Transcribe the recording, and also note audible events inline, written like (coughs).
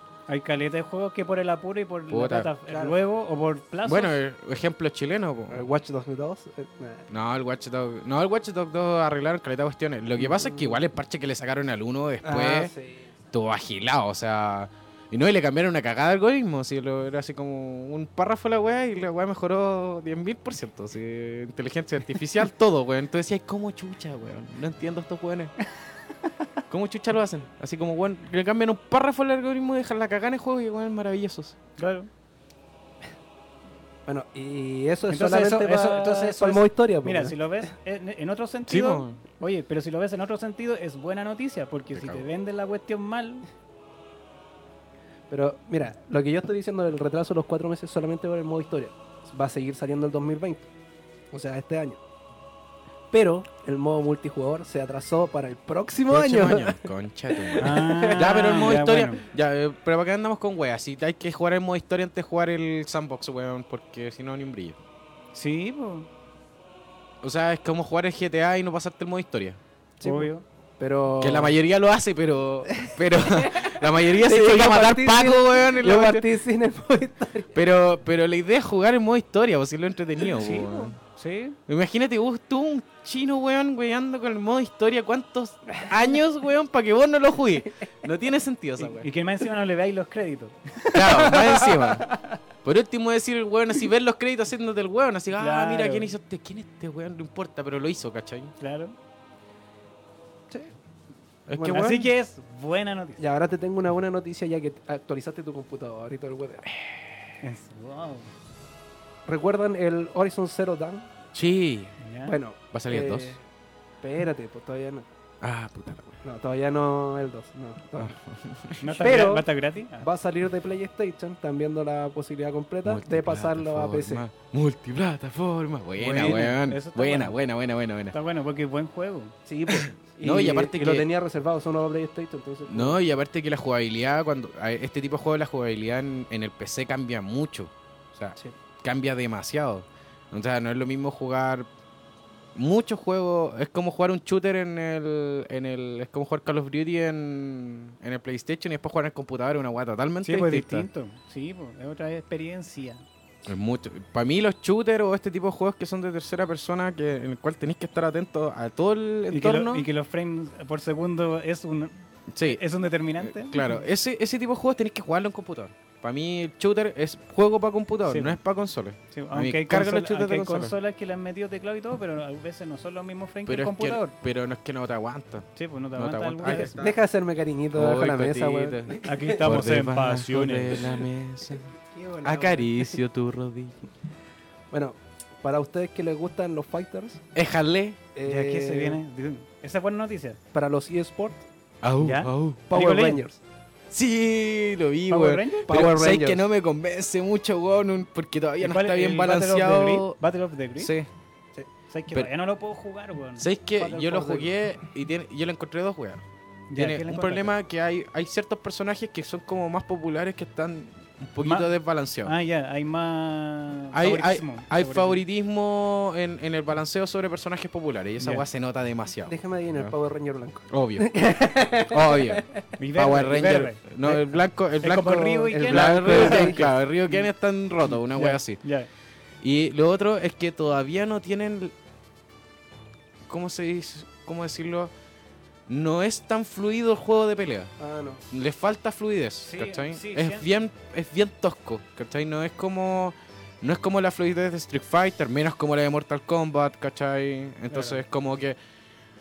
Hay caleta de juegos que por el apuro y por la Puta. plata- el Claro. huevo o por plazos. Bueno, eh, ejemplo chileno. po. El Watch 2002. eh, nah. No, el Watch Dogs. No, el Watch Dogs 2 arreglaron caleta de Pues. cuestiones. Lo que pasa es que igual el parche que le sacaron al 1 después. Ah, sí. todo agilado, o sea, Y no, y le cambiaron una cagada de algoritmo. Así, lo, era así como un párrafo la weá y la weá mejoró 10.000%. Así, inteligencia artificial, todo, weón. Entonces decía, ¿cómo chucha, weón? No entiendo estos weones. ¿Cómo chucha lo hacen? Así como, weón, le cambian un párrafo al algoritmo y dejan la cagada en el juego y, weón, maravillosos. Claro. Bueno, y eso es Entonces, eso- solamente eso- pa- entonces, eso pa el es- modo historia. po, Mira, weón. si lo ves en, en otro sentido, po. oye, pero si lo ves en otro sentido, es buena noticia, porque Me si te cago. venden la cuestión mal, Pero mira, lo que yo estoy diciendo del retraso de los cuatro meses solamente por el modo historia. Va a seguir saliendo el 2020. O sea, este año. Pero el modo multijugador se atrasó para el próximo, Próximo año. año. Concha tu madre. (laughs) Ah, (laughs) Ya, pero el modo ya, historia. bueno. Ya, eh, pero para qué andamos con weas. Si hay que jugar el modo historia antes de jugar el sandbox, weón, porque si no, ni un brillo. Sí, po, O sea, es como jugar el GTA y no pasarte el modo historia. Sí, obvio. (laughs) Pero. Que la mayoría lo (laughs) hace, pero. Pero. la mayoría se De hecho, dedica a yo matar partí Paco, weón. en la Yo cuestión. partí sin el modo historia. Pero, pero la idea es jugar en modo historia, pues si es lo entretenido, Sí, weón. po, sí. Imagínate vos, tú, un chino, weón, weyando con el modo historia, ¿cuántos años, weón, para que vos no lo jugues? No tiene sentido esa weón. (laughs) Y, y que más encima no le veáis los créditos. Claro, más encima. Por último, decir el weón así, ver los créditos haciéndote el weón, así, ah, Claro. mira quién hizo este, quién es este weón, no importa, pero lo hizo, ¿cachai? Claro. Es Bueno, que, Así weón, que es buena noticia. Y ahora te tengo una buena noticia ya que actualizaste tu computador y todo el web. Es- wow. ¿Recuerdan el Horizon Zero Dawn? Sí, ya. Bueno. va a salir el eh, 2. Espérate, pues todavía no. Ah, puta la weón. No, todavía no el 2. No, todavía. Ah. ¿No está pero- gra- ¿va a estar gratis? Ah. Va a salir de PlayStation, están viendo la posibilidad completa de pasarlo a PC. Multiplataforma, Multiplataforma. Buena, Buena, weón. eso está Buena, bueno. buena, buena, buena, buena. Está bueno porque es buen juego. Sí, pues. (coughs) No, y aparte lo que- tenía reservado solo para PlayStation, entonces. No, y aparte que la jugabilidad, cuando a este tipo de juegos, la jugabilidad en, en el PC cambia mucho. O sea, Sí. cambia demasiado. O sea, no es lo mismo jugar muchos juegos. Es como jugar un shooter en el. En el es como jugar Call of Duty en, en el PlayStation y después jugar en el computador. Es una guay totalmente Sí, pues distinta. distinto. Sí, pues es otra experiencia. Es mucho. Para mí, los shooters o este tipo de juegos que son de tercera persona, que, en el cual tenéis que estar atentos a todo el Y que, entorno. lo- y que los frames por segundo es un, Sí, es un determinante. Eh, Claro, ese, ese tipo de juegos tenés que jugarlo en computador. Para mí, el shooter es juego para computador, Sí. no es para consoles. Sí, A mí aunque hay, cargan los consola- shooters de aunque hay consola. consolas que le han metido teclado y todo, pero a veces no son los mismos frames que el Pero, es que, computador. pero no es que no te aguanta. Sí, pues no te No te aguantan aguanta. algunas Ahí veces. está. Deja de hacerme cariñito debajo de la mesa, weón. Aquí estamos en pasiones. pasiones. Qué bueno. Acaricio tu rodilla. Bueno, para ustedes que les gustan los fighters, Éjale. ¿Y eh, aquí se viene? Esa es buena noticia. para los eSports, Au, ¿Ya? au. Power League. Rangers. Sí, lo vi, ¿Power weón. Rangers? Power Pero sé Rangers. que no me convence mucho, weón, porque ¿Y todavía no cuál está es bien el Battle of the balanceado. Grid? Battle of the Grid. Sí. ¿Sabes que Pero- todavía no lo puedo jugar, weón? ¿Sabes que Battle Yo lo for the jugué y tiene, yo le encontré dos weas. Ya, Tiene ¿qué le un encontraste? problema que hay, hay ciertos personajes que son como más populares que están un poquito Ma- desbalanceados. Ah, ya, hay más. Hay, hay- favoritismo. hay favoritismo en, en el balanceo sobre personajes populares y esa Ya. weá se nota demasiado. Déjame adivinar, Ya. Power Ranger blanco. (laughs) Obvio. Obvio. Y verde, Power y Ranger. verde. Eh, No, el blanco. El Es como blanco. Ryu y el Ken. blanco- (laughs) Claro. el Ryu y Ken, claro, el Ryu y Ken están rotos, una Ya, wea así. Ya. Y lo otro es que todavía no tienen. ¿Cómo se dice? ¿Cómo decirlo? No es tan fluido el juego de pelea. Ah, no. le falta fluidez, Sí, ¿cachai? sí, es siento- bien, es bien tosco, ¿cachai? No es como. No es como la fluidez de Street Fighter, menos como la de Mortal Kombat, ¿cachai? Entonces Claro. es como que.